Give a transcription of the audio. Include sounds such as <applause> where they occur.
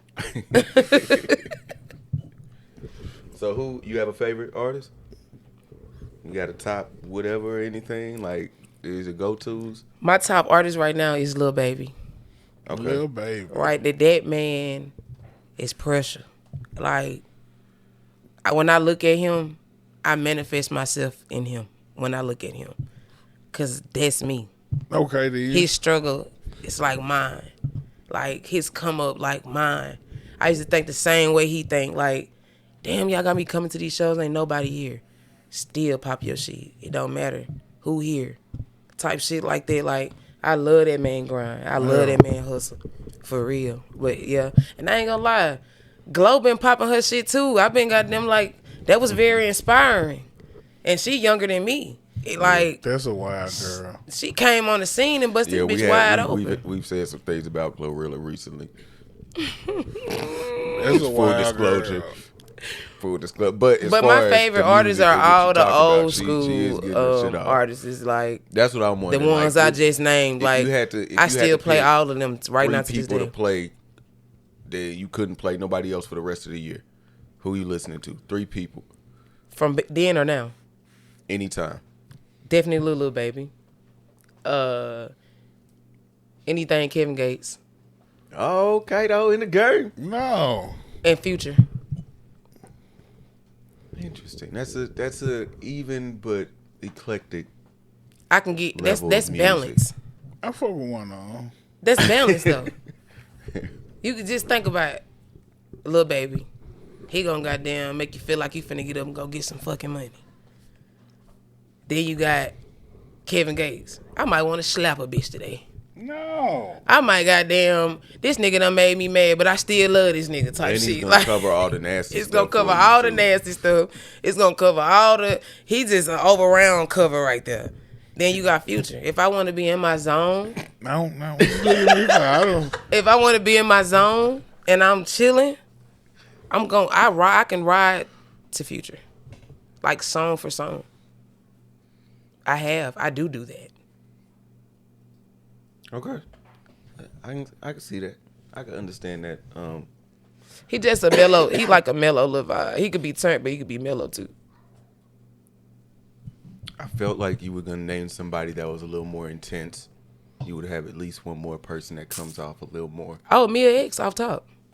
So who you have a favorite artist? You got a top whatever or anything like is it go tos? My top artist right now is Lil Baby. Okay. Little baby. Right, that that man is pressure. Like I, when I look at him, I manifest myself in him when I look at him, cause that's me. Okay, then. his struggle is like mine like his come up like mine i used to think the same way he think like damn y'all got me coming to these shows ain't nobody here still pop your shit it don't matter who here type shit like that like i love that man grind i love that man hustle for real but yeah and i ain't gonna lie glow been popping her shit too i've been got them like that was very inspiring and she younger than me it, like That's a wild girl. she came on the scene and busted Yeah, the we bitch had, wide we, open. We've, we've said some things about Glorilla <laughs> recently. That's a Full wild disclosure. girl. Full disclosure, but as but far my as favorite the artists music are and what all you the talk about, old she- she is school getting her um, shit off. artists. Is like That's what I'm the wondering. ones like, I if- just named. if Like you had to- if you I had still to play pick all of them right three now to this people day. to play that you couldn't play nobody else for the rest of the year. Who you listening to? Three people From b- then or now, anytime. definitely Lulu baby. Uh, anything Kevin Gates Okay, though in the game. No. and Future. Interesting. That's a that's a even but eclectic. I can get that's Level of that's music. balance. I fuck with one of them. That's <laughs> balance though. you could just think about little baby. He gonna goddamn make you feel like you finna get up and go get some fucking money. Then you got Kevin Gates. I might want to slap a bitch today. No. I might goddamn this nigga done made me mad, but I still love this nigga type And he's shit. gonna Like cover all the nasty. <laughs> it's gonna stuff for cover you, all the too. nasty stuff. It's gonna cover all the. He just an overround cover right there. Then you got Future. If I want to be in my zone, No, no. What you looking at me for? I don't. <laughs> if I want to be in my zone and I'm chilling, I'm going. I ride. I can ride to Future, like song for song. I have. I do do that. Okay. I can I can see that. I can understand that. Um, He just a <coughs> mellow. He like a mellow little vibe. He could be turned, but he could be mellow too. I felt like you were gonna name somebody that was a little more intense. You would have at least one more person that comes off a little more. Oh, Mia X off top.